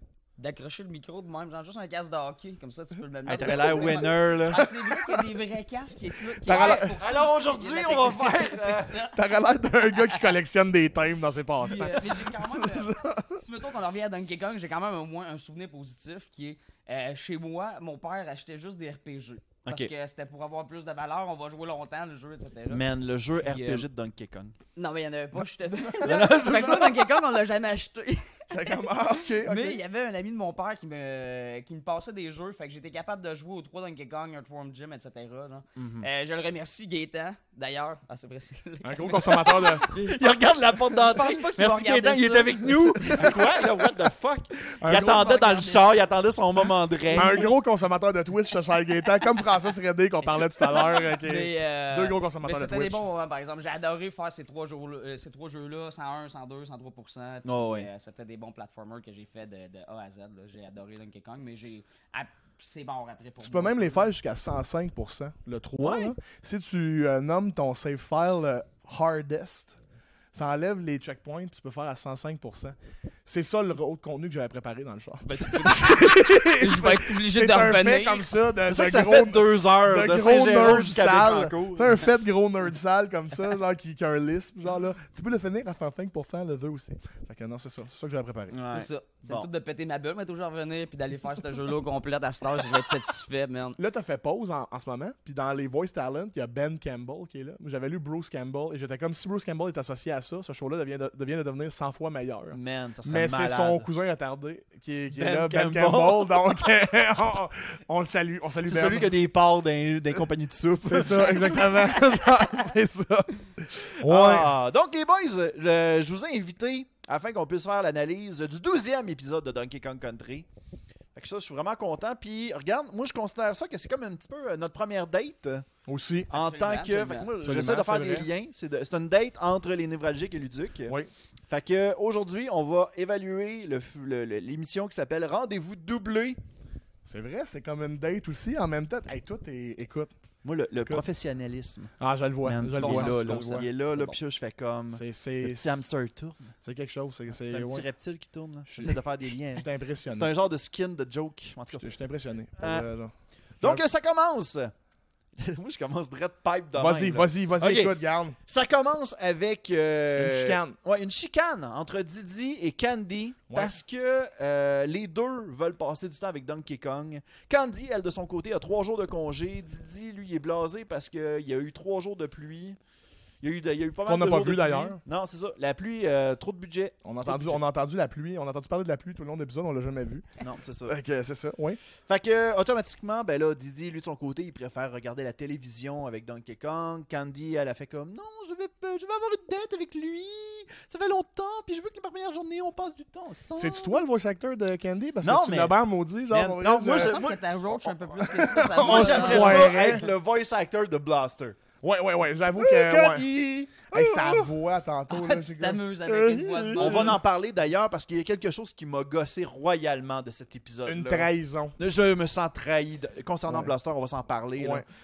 d'accrocher le micro de même, genre juste un casque de hockey, comme ça, tu peux le mettre. Hey, T'aurais l'air winner, là. Ah, c'est vrai qu'il y a des vrais casques qui écoutent. qui Par- existent Ah, pour ça Alors, aussi. aujourd'hui, Il y a on des- va faire, C'est ça. T'aurais l'air d'un gars qui collectionne des thèmes dans ses Puis, passe-temps. euh, mais j'ai quand même. euh, si mettons qu'on en revient à Donkey Kong, j'ai quand même au moins un souvenir positif qui est euh, chez moi, mon père achetait juste des RPG. Parce Ok. que c'était pour avoir plus de valeur, on va jouer longtemps le jeu, etc. Man, le jeu Puis, euh, RPG de Donkey Kong. Non, mais il y en avait pas, je te Fait que moi, Donkey Kong, on l'a jamais acheté. T'es comme, ah, ok, ok. Mais il y avait un ami de mon père qui me, qui me passait des jeux, fait que j'étais capable de jouer aux trois Donkey Kong, Earthworm Jim, etc. là. Mhm. Euh, je le remercie, Gaëtan, d'ailleurs. Ah, c'est vrai, c'est Un gros consommateur de. Il regarde la porte d'entrée. pense pas qu'il va Merci regarder Gaëtan, il ça. est avec nous. Quoi? Là, what the fuck? Il Un gros- attendait dans le regarder. char, il attendait son moment de Un rêve. gros consommateur de Twitch, ce cher Gaétan, comme Francis Redé qu'on parlait tout à l'heure. euh, qui est Mais, euh, Deux gros Mais consommateurs de c'était des Twitch. bons moments, par exemple. J'ai adoré faire ces trois jeux-là, euh, ces trois jeux-là 101, 102, 103%. puis, Oh, ouais. euh, c'était des bons platformers que j'ai fait de, de A à Z. là. J'ai adoré Donkey Kong, mais j'ai... ah, c'est bon après pour Tu peux moi. même les faire jusqu'à 105%, le 3. là. Si tu euh, nommes ton save file euh, hardest, ça enlève les checkpoints puis tu peux faire à 105%. C'est ça le autre contenu que j'avais préparé dans le char. Ben, tu- je vais être obligé C'est de un fait revenir. comme ça, de, C'est ça de que ça gros fait deux heures de de gros Saint-Jérôme nerd jusqu'à sale. Bécancour. C'est un fait de gros nerd sale comme ça, genre qui, qui a un lisp, genre là. Tu peux le finir à 35% le 2 aussi. Fait que non, c'est ça. C'est ça que j'avais préparé. Ouais. C'est ça. C'est Bon. tout de péter ma bulle, mais toujours revenir puis d'aller faire ce jeu-là au complet à cette heure, je vais être satisfait, man. Là, t'as fait pause en, en ce moment, puis dans les Voice Talent, il y a Ben Campbell qui est là. J'avais lu Bruce Campbell, et j'étais comme si Bruce Campbell est associé à ça, ce show-là devient de, devient de devenir 100 fois meilleur. Man, ça serait Mais c'est Mm, malade. son cousin retardé qui, est- qui est Ben là, Ben Campbell, Campbell. donc on, on le salue. On salue C'est Ben. celui qui a des parts dans des compagnies de soupe. C'est ça, exactement. Genre, c'est ça. Ouais. Ah, donc, les boys, euh, je vous ai invités afin qu'on puisse faire l'analyse du 12e épisode de Donkey Kong Country. Fait que ça, je suis vraiment content. Puis, regarde, moi, je considère ça que c'est comme un petit peu euh, notre première date euh, Aussi. en Absolument, tant que. fait que absolument. moi, Absolument, J'essaie de c'est faire des vrai. liens. C'est de- c'est une date entre les névralgiques et Luduc. Oui. Fait que euh, aujourd'hui, on va évaluer le f- le- le- l'émission qui s'appelle Rendez-vous doublé. C'est vrai, c'est comme une date aussi en même temps. Hey, tout est. Écoute. Moi, le, le Écoute. professionnalisme. Ah, je le vois. man, je le il, est vois. là, je le là, vois. il est là, C'est là, bon. puis ça, je fais comme. C'est- Le C'est petit hamster tourne. c'est quelque chose. C'est C'est c'est- un ouais. petit reptile qui tourne. là. Je- J'essaie de faire des liens. Je suis impressionné. C'est un genre de skin de joke. En tout cas. Je suis impressionné. pour Ah. vrai, là. Donc, euh, ça commence. Moi, je commence direct pipe de Vas-y, même, là. vas-y, vas-y, Ok. écoute, garde. Ça commence avec. euh, Une chicane. Ouais, une chicane entre Didi et Candy Ouais. parce que euh, les deux veulent passer du temps avec Donkey Kong. Candy, elle, de son côté, a trois jours de congé. Didi, lui, il est blasé parce qu'il y a eu trois jours de pluie. Il y a eu, de- il y a eu pas mal Qu'on de n'a pas jours de vu, pluie. d'ailleurs. Non, c'est ça. La pluie, euh, trop de budget. On a, entendu, on a entendu la pluie, on a entendu parler de la pluie tout le long de l'épisode, on l'a jamais vu. Non, c'est ça. Ok, c'est ça, oui. Fait que automatiquement, ben là, Didi, lui de son côté, il préfère regarder la télévision avec Donkey Kong. Candy, elle a fait comme non, je vais, pas- je vais avoir une dette avec lui. Ça fait longtemps, puis je veux que les premières journées, on passe du temps ensemble. C'est-tu toi le voice actor de Candy? Parce Non, que tu mais- l'as bien maudit, genre. Man, pour vrai, non, moi, Je je- sens que ta roach un peu plus que ça. ça Ah, Moi, On va, j'aimerais genre. Ouais. ça avec le voice actor de Blaster. Ouais, ouais, ouais, j'avoue que. Euh, Ouais. Candy! Ah, Hey, sa voix tantôt, là, c'est Tu comme- t'amuses avec une voix Euh, de On mort. va en parler d'ailleurs parce qu'il y a quelque chose qui m'a gossé royalement de cet épisode. une trahison. Je me sens trahi. de- Concernant Ouais. Blaster, on va s'en parler. là. Ouais.